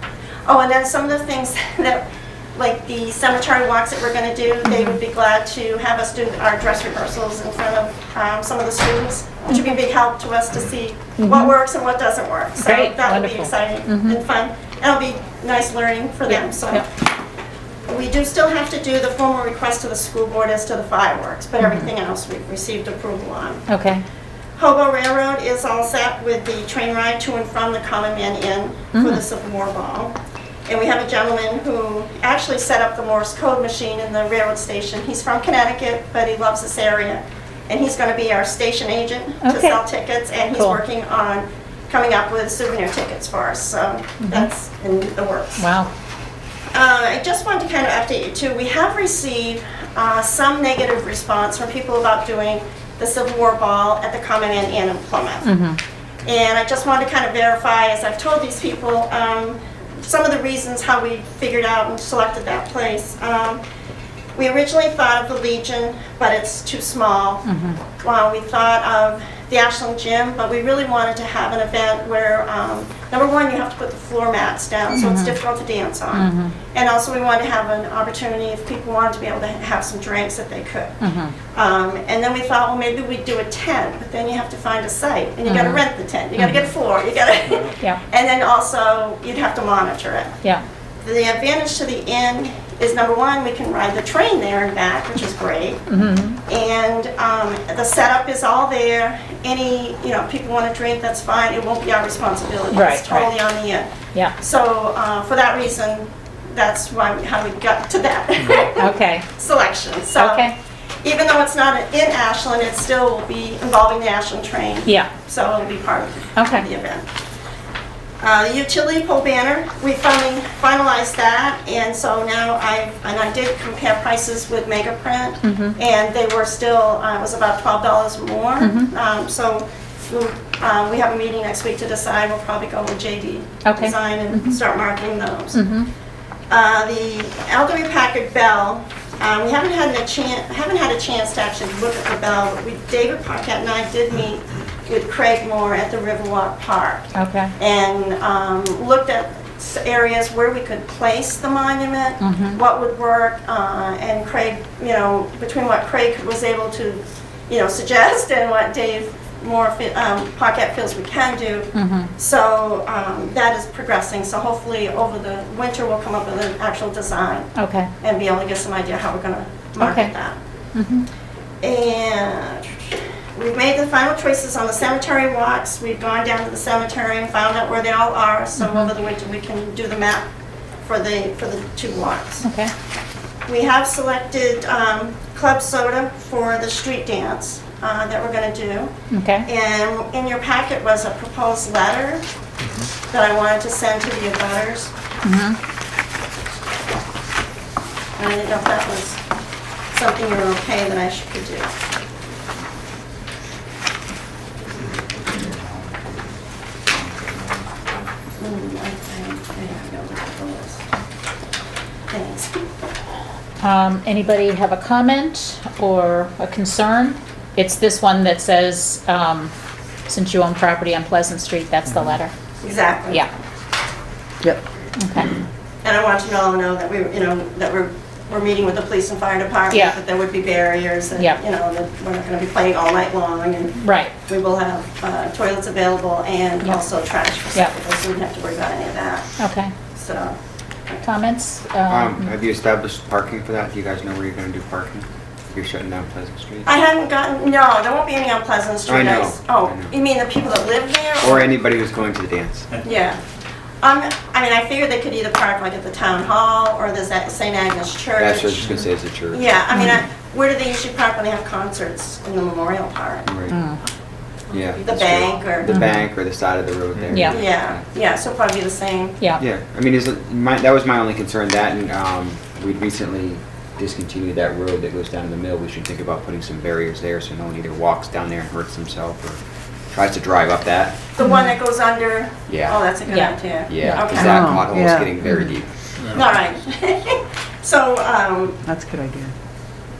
Oh, and then some of the things that, like the cemetery walks that we're going to do, they would be glad to have us do our dress rehearsals in front of um, some of the students, which would be a big help to us to see what works and what doesn't work. So Mhm. Great, that would be wonderful. Mm-hmm. exciting and fun. It'll be nice learning for them, so. yeah. We do still have to do the formal request to the school board as to the fireworks, Mm-hmm. but everything else we've received approval on. Okay, Hobo Railroad is all set with the train ride to and from the Common Man Inn for Mm-hmm. the Civil War Ball. And we have a gentleman who actually set up the Morse code machine in the railroad station. He's from Connecticut, but he loves this area. And he's going to be our station agent to Okay. sell tickets, and he's Cool. working on coming up with souvenir tickets for us. So Mm-hmm. that's in the works. wow. Uh, I just wanted to kind of update you too. We have received uh, some negative response from people about doing the Civil War Ball at the Common Man Inn in Plymouth. And I just wanted to kind of verify, as I've told these people, um, some of the reasons how we figured out and selected that place. Um, we originally thought of the Legion, but it's too small. Well, we thought of the Ashland Gym, but we really wanted to have an event where, um, number one, you have to put the floor mats down, so it's difficult to dance on. And also, we wanted to have an opportunity, if people wanted to be able to have some drinks, that they Mm-hmm. could. Um, And then we thought, well, maybe we'd do a tent, but then you have to find a site, and you gotta Mm-hmm. rent the tent, you gotta get a floor, you gotta, Yeah, and then also, you'd have to monitor it. yeah, The advantage to the inn is number one, we can ride the train there and back, which is great. Mm-hmm. And um, the setup is all there. Any, you know, people want to drink, that's fine. It won't be our responsibility. Right, It's totally on the inn. yeah, So uh, for that reason, that's why, how we got to that okay, selection. So okay, even though it's not in Ashland, it still will be involving the Ashland train. yeah, So it'll be part of Okay. the event. Uh, The utility pole banner, we finally finalized that, and so now I, and I did compare prices with Megaprint, Mm-hmm. and they were still, uh, it was about $12 more. Mm-hmm. Um, So we'll, uh, we have a meeting next week to decide, we'll probably go with JD Okay. Mm-hmm. Design and start marking those. Uh, The Elderly Packard Bell, um, we haven't had a chance, haven't had a chance to actually look at the bell, but we, David Paquette and I did meet with Craig Moore at the Riverwalk Park okay, and um, looked at s- areas where we could place the monument, what would work, uh, and Craig, you know, between what Craig was able to, you know, suggest and what Dave Moore, fe- um, Paquette feels we can do. Mm-hmm. So um, that is progressing, so hopefully over the winter, we'll come up with an actual design okay, and be able to get some idea how we're gonna Okay. market that. Mm-hmm. And we've made the final choices on the cemetery walks. We've gone down to the cemetery and found out where they all are, so over the winter, we can do the map for the, for the two walks. okay, We have selected um, Club Soda for the street dance uh, that we're gonna do. okay, And in your packet was a proposed letter that I wanted to send to the abutters. Mm-hmm. I didn't know if that was something you were okay that I should could do. Hmm, I think I have no proposed. Thanks. um, anybody have a comment or a concern? It's this one that says, um, since you own property on Pleasant Street, that's the letter, Mm-hmm. Exactly. yeah, Yep. okay, And I want you to all know that we, you know, that we're, we're meeting with the police and fire department. Yeah. That there would be barriers and, you Yeah. know, that we're not gonna be playing all night long and right, we will have uh, toilets available and Yeah. also trash for Yeah. Oh. receptacles. We wouldn't have to worry about any of that, okay, so. comments? Um, Um, have you established parking for that? Do you guys know where you're gonna do parking? You're shutting down Pleasant Street? I haven't gotten, no, there won't be any on Pleasant Street. know, s- I Oh, know. you mean the people that live there? Or anybody who's going to the dance? Yeah. Um, I mean, I figured they could either park like at the town hall or the Za- St. Agnes Church. That's what I was just gonna say, it's a church. Yeah, I mean, I- where do they usually park when they have concerts in the Memorial Park? Mm. Right. Yeah. The that's true. bank or- The bank or the side of the road there. Yeah. Yeah, yeah, so probably the same. Yeah, Yeah, I mean, is it, my, that was my only concern, that and, um, we recently discontinued that road that goes down to the mill. We should think about putting some barriers there so no one either walks down there and hurts himself or tries to drive up that. The one that goes under? Yeah. Oh, that's a good Yeah. idea. Yeah, Okay. cause that Oh, pothole is yeah. Mm-hmm. getting very deep. All right. So, um, That's a good idea.